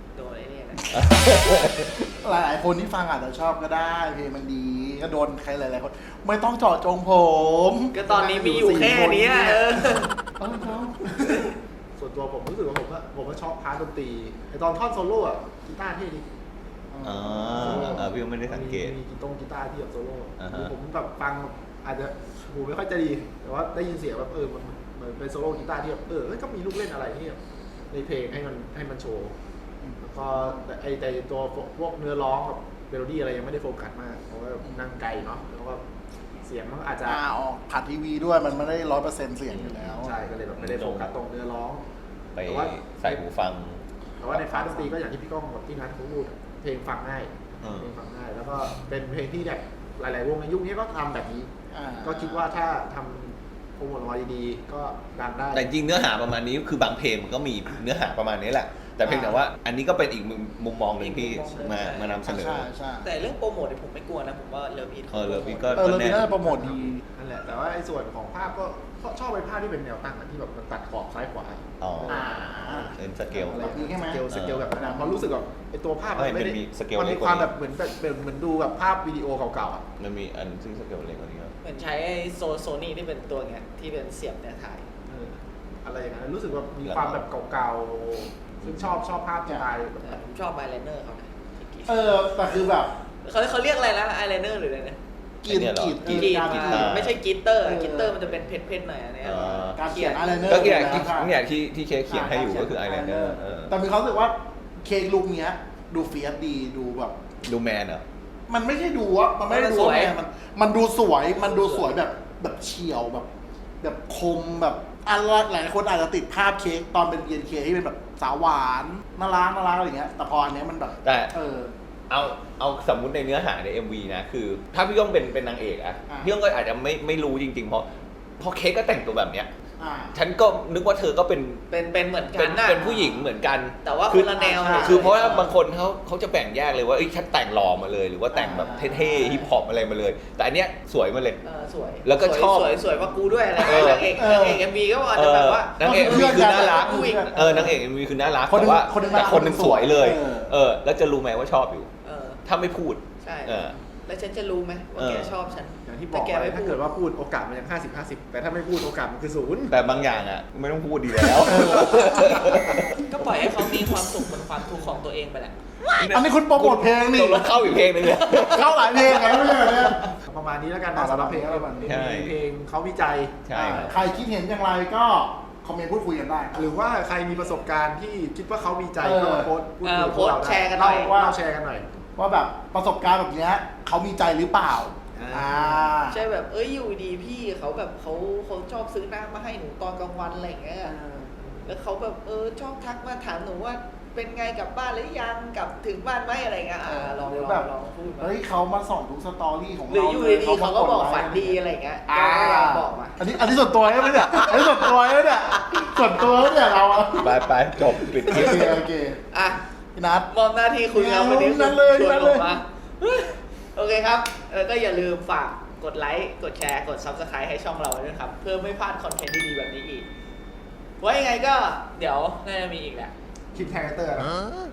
โดนไอ้เนี่ยแหละหลายๆคนที่ฟังอาจจะชอบก็ได้เพลงมันดีก็โดนใครหลายๆคน ไม่ต้องเจาะจงผมก็ตอนนี้มีอยู่แค่เนี้ยเออเอาเอาส่วนตัวผมรู้สึกว่าผมก็ผมก็ชอบพาร์ทดนตรีไอตอนท่อนโซโล่อะกีตาร์เท่ดี อ๋อเออพี่ก็ไม่ได้สังเกตมีมีกีตงกีตาร์ที่แบบโซโล่อ่าฮะคือผมแบบฟังอาจจะหูไม่ค่อยจะดี แต่ว่าได้ยินเสียงแบบเออมันเหมือนเป็นโซโล่กีตาร์ที่แบบเออเอ้ยก็มีลูกเล่นอะไรที่แบบในเพลงให้มันให้มันโชว์ แล้วก็แต่ไอแต่ตัวพวกเนื้อร้องกับเมโลดี้อะไรยังไม่ได้โฟกัสมากเพราะว่านั่งไกลเนาะแล้วก็เสียงมันอาจจะ อ่าออกผ่านทีวีด้วยมันไม่ได้ร้อยเปอร์เซ็นต์เสียงอยู่แล้ว ใช่ก็เลยแบบไม่ได้โฟกัสตรงเนื้อร้อง ไปแต่ว่า ใส่หูฟังแต่ว่าในพาร์ทดนตรีก็อย่างที่พี่ก้องกับพี่นัทเขาพูด เพลงฟังง่ายอืมเพลงฟังง่าย แล้วก็เป็นเพลงที่แบบหลาย ๆ วงในยุคนี้ก็ทำแบบนี้ อ่าก็คิดว่าถ้าทำโปรโมทออกมาดีๆ ก็ดังได้ แต่จริงๆเนื้อหาประมาณนี้คือบางเพลงมันก็มีเนื้อหาประมาณนี้แหละ แต่เพียงแต่ว่าอันนี้ก็เป็นอีกมุมมุมมองหนึ่งที่มามานำเสนอ ใช่ใช่แต่เรื่องโปรโมทเนี่ยผมไม่กลัวนะ ผมว่าเลิฟอีทเออ Love It ก็ เออเรามีน่าจะโปรโมทดี นั่นแหละ แต่ว่าไอ้ส่วนของภาพก็ก็ชอบไปภาพที่เป็นแนวตั้งอะที่แบบมันตัดขอบซ้ายขวา อ๋อ อ่า เป็นสเกล อะไรแบบนี้ใช่ไหมสเกลสเกลแบบนั้นอะเพราะรู้สึกแบบไอ้ตัวภาพไม่มันไม่ได้มันมีสเกลมันเล็มีกกว่าความนี้แบบเหมือนแบบเหมือนเหมือนดูแบบภาพวิดีโอเก่าๆอะ มันมีอันซึ่งสเกลเล็กกว่านี้ครับ เหมือนใช้ไอ้โซโซนี่ที่เป็นตัวเงี้ยที่เป็นเสียบเนี่ยถ่าย เอออะไรอย่างนั้นรู้สึกว่ามีความแบบเก่าๆ ซึ่งชอบชอบภาพสไตล์แบบแต่ผมชอบไอไลเนอร์เขานะเออแต่คือแบบเขาเขาเรียกอะไรนะไอไลเนอร์หรืออะไรนะ กรีดไอ้เนี่ยเหรอกรีดกีกรีดตาการร์ไม่ใช่กีตเตอร์เออกีตเตอร์มันจะเป็นเพชรๆหน่อยอันเนี้ยอ่าการเขียนอะไรเนอร์ก็เนี่ยอยู่ที่แล้วค่ะเนี่ยที่ที่เค้กเขียนให้อยู่ก็คือไอแลนเดอร์แต่มีเขามรู้สึกว่าเค้กลูกเนี้ย ดูเฟียสดีดูแบบ ดูแมนเหรอ มันไม่ใช่ดูว่ามันไม่ได้ดูว่าแม่มันมันดูสวยมันดูสวยแบบแบบเฉียวแบบ แบบคมแบบอะไรหลายคนอาจจะติดภาพเค้กตอนเป็นเย็นเค้กที่เป็นแบบสาวหวานน่ารักน่ารักอะไรอย่างเงี้ยแต่พออันเนี้ยมันแบบแต่ เออ เอาเอาสมมุติในเนื้อหาใน MV นะคือ ถ้าพี่ก้องเป็นเป็นนางเอกอะอ่า พี่ก้องก็อาจจะไม่ไม่รู้จริงๆ เพราะเพราะเค้กก็แต่งตัวแบบเนี้ย อ่า ฉันก็นึกว่าเธอก็เป็นเป็นเป็นเหมือนกัเป็นนน่ะเป็นผู้หญิงเหมือนกัน แต่ว่าคืคนละแนวใช่ คือเพราะว่าบางคนเขาเขาจะแบ่งแยกเลยว่าเอ้ยฉันแต่งหล่อมาเลย หรือว่าแต่งแบบเท่ๆฮิปฮอปอะไรมาเลย แต่อันเนี้ยสวยมาเลย เออสวยแล้วก็สยชอบสวยสวยกว่ากูด้วยอะไรเออ นางเอกนางเอกเอ็มบีก็อาจจะแบบว่า เออนางเอกก็คือมีคือน่ารักเพื่อนกันเออนางเอกมีคือน่ารักคนหนึ่แต่งว่าคนหนึ่งแต่น่ารักคนหนึ่งสวยเลย เออ เออ แล้วจะรู้ไหมว่าชอบอยู่เออ ถ้าไม่พูด ใช่ เออ แล้วฉันจะรู้ไหมว่าเออแกชอบฉันอย่างที่บอกแกไปไม่ถ้าพูด เกิดว่าพูดโอกาสมันยัง 50 50 แต่ถ้าไม่พูดโอกาสมันคือศูนย์แต่บางอย่างอะ ไม่ต้องพูดดีแล้ว ก็ปล่อยให้เขามีความสุขบนความทุกข์ของตัวเองไปแหละ อันนี้คุณโปรโมทเพลงนี่ตกลงเข้าอีกเพลงหนึงเลย เข้าหลายเพลงอะไม่ใช่เหรอเนี่ยประมาณนี้แล้วกันนะอ่าสำหรับเพลงประมาณนี้ใช่มีเพลงเขาวิจัยใช่ ครับ ใครคิดเห็นอย่างไรก็คอมเมนต์พูดคุยกันได้ หรือว่าใครมีประสบการณ์ที่คิดว่าเขามีใจเออ ก็มาโพสต์พูดเอคุอยกับโพพวสกต์เราแชร์กันหเล่าน่อยว่าแชร์กันหน่อย ว่าแบบประสบการณ์แบบเนี้ยเขามีใจหรือเปล่าอ่า อ่า ใช่แบบเอ้ยอยู่ดีพี่เขาแบบเขาเขาชอบซื้อน้ำมาให้หนูตอนกลางวันอะไรอย่างเงี้ยแล้วเขาแบบเออชอบทักมาถามหนูว่า เป็นไงกลับบ้านหรือยังกลับถึงบ้านไหมอะไรเงี้ยอ่าลองหรืลอองแบบลองพูดมาเฮ้ยเขามาสอนทุกสตอรี่ของหรือเราอยู่เลยดีๆเขาก็บอกดไลค์ฝันดีอะไรเงี้ยอ่าก็ลองบอกมา อันนี้อันนี้ส่วนตัวใช่ไหมเนี่ยอันนี้ส่วนตัวใช่ไหมเนี่ยส่วนตัวเนี่ยเราอะไปไปจบปิดคโอลิปเคโอเค อะ พี่นัท มอบหน้าที่คุยกันวันนี้นั่นเลยชวนนั่นผเลย มมาโอเคครับ แล้วก็อย่าลืมฝากกดไลค์ กดแชร์ กด subscribe ให้ช่องเราด้วยนะครับ เพื่อไม่พลาดคอนเทนต์ดีๆแบบนี้อีก ไว้ยังไงก็เดี๋ยวน่าจะมีอีกแหละคลิปแทนเตอร์นะ